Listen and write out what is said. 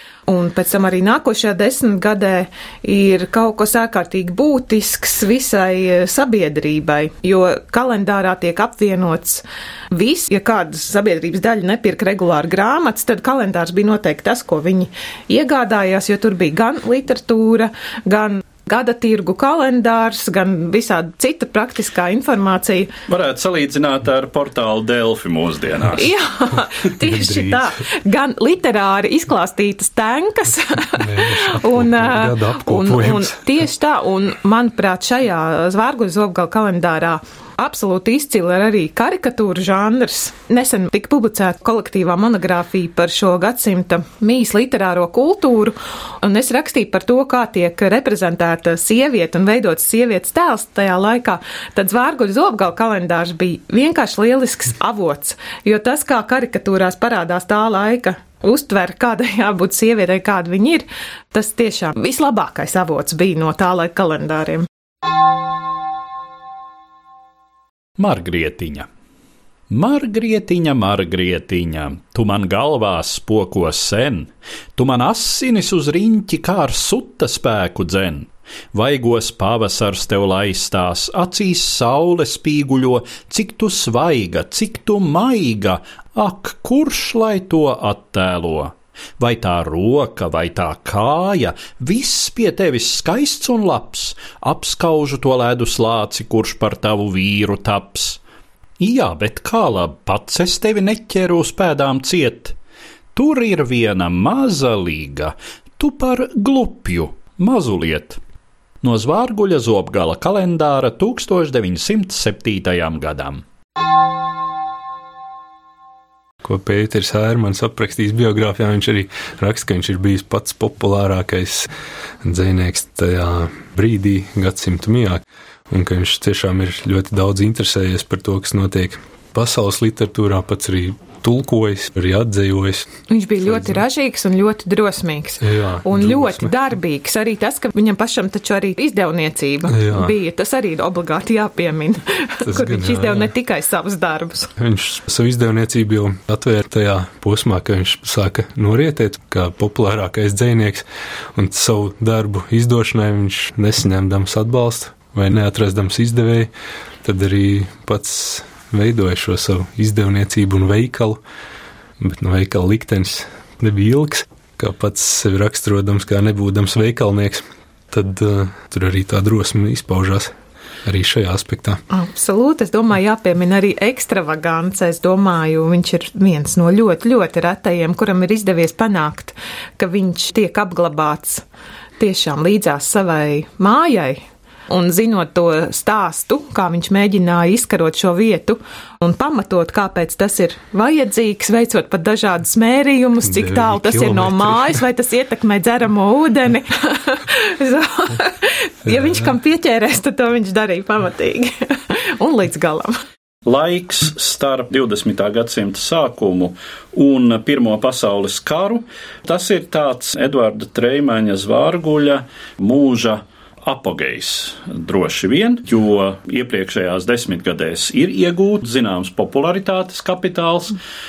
un pēc tam arī nākošajā desmitgadē ir kaut kas ārkārtīgi būtisks visai e, sabiedrībai, jo kalendārā tiek apvienots viss. Ja kāda sabiedrības daļa nepirka regulāri grāmatas, tad kalendārs bija noteikti tas, ko viņi iegādājās, jo tur bija gan literatūra, gan gada tirgu kalendārs, gan visādi cita praktiskā informācija. Varētu salīdzināt ar portālu Delfi mūsdienās. Jā, tieši tā. Gan literāri izklāstītas tankas, un, un, un tieši tā, un manuprāt, šajā zvārgu zobgalu kalendārā absolūti izcili ir arī karikatūra žanrs. Nesen tika publicēta kolektīvā monogrāfija par šo gadsimta mīs literāro kultūru, un es rakstīju par to, kā tiek reprezentēta sieviete un veidots sievietes tēls tajā laikā. Tad zvārguļu zobgala kalendārs bija vienkārši lielisks avots, jo tas, kā karikatūrās parādās tā laika uztver, kādai jābūt sievietei, kāda viņa ir, tas tiešām vislabākais avots bija no tā laika kalendāriem. Margrietiņa. Margrietiņa, Margrietiņa, tu man galvā spoko sen, tu man asinis uz riņķi kā ar suta spēku dzen. Vaigos pavasars tev laistās, acīs saule spīguļo, cik tu svaiga, cik tu maiga, ak, kurš lai to attēlo? Vai tā roka, vai tā kāja, viss pie tevis skaists un labs, apskaužu to ledus lāci, kurš par tavu vīru taps. Jā, bet kā labi, pats es tevi neķeru uz pēdām ciet. Tur ir viena maza līga, tu par glupju, mazuliet. No Zvārguļa zobgala kalendāra 1907. gadam ko Pēters Hērmans aprakstījis biogrāfijā. Viņš arī raksta, ka viņš ir bijis pats populārākais dzinieks tajā brīdī, gadsimta mijā, un ka viņš tiešām ir ļoti daudz interesējies par to, kas notiek pasaules literatūrā, pats arī tulkojis, arī atzējojis. Viņš bija ļoti ražīgs un ļoti drosmīgs. Jā, un drosme. ļoti darbīgs. Arī tas, ka viņam pašam taču arī izdevniecība Jā. bija, tas arī ir obligāti jāpiemina, kur gan, viņš jā, izdeva jā. ne tikai savus darbus. Viņš savu izdevniecību jau atvēra tajā posmā, kad viņš sāka norietēt kā populārākais dzinieks, un savu darbu izdošanai viņš nesaņemdams atbalstu vai neatrastams izdevēju, tad arī pats veidoja šo savu izdevniecību un veikalu, bet no veikala liktenis nebija ilgs, kā pats sevi raksturodams, kā nebūdams veikalnieks, tad uh, tur arī tā drosme izpaužās arī šajā aspektā. Absolūti, es domāju, jāpiemina arī ekstravagants. Es domāju, viņš ir viens no ļoti, ļoti retajiem, kuram ir izdevies panākt, ka viņš tiek apglabāts tiešām līdzās savai mājai. Un zinot to stāstu, kā viņš mēģināja izkarot šo vietu un pamatot, kāpēc tas ir vajadzīgs, veicot pat dažādus mērījumus, cik tālu tas ir no kilometri. mājas, vai tas ietekmē dzeramo ūdeni. ja viņš kam pieķērēs, tad to viņš darīja pamatīgi un līdz galam. Laiks starp 20. gadsimta sākumu un Pirmo pasaules karu - tas ir tāds Edvarda Treimaņa zvārguļa mūža apogejs droši vien, jo iepriekšējās desmitgadēs ir iegūts zināms popularitātes kapitāls.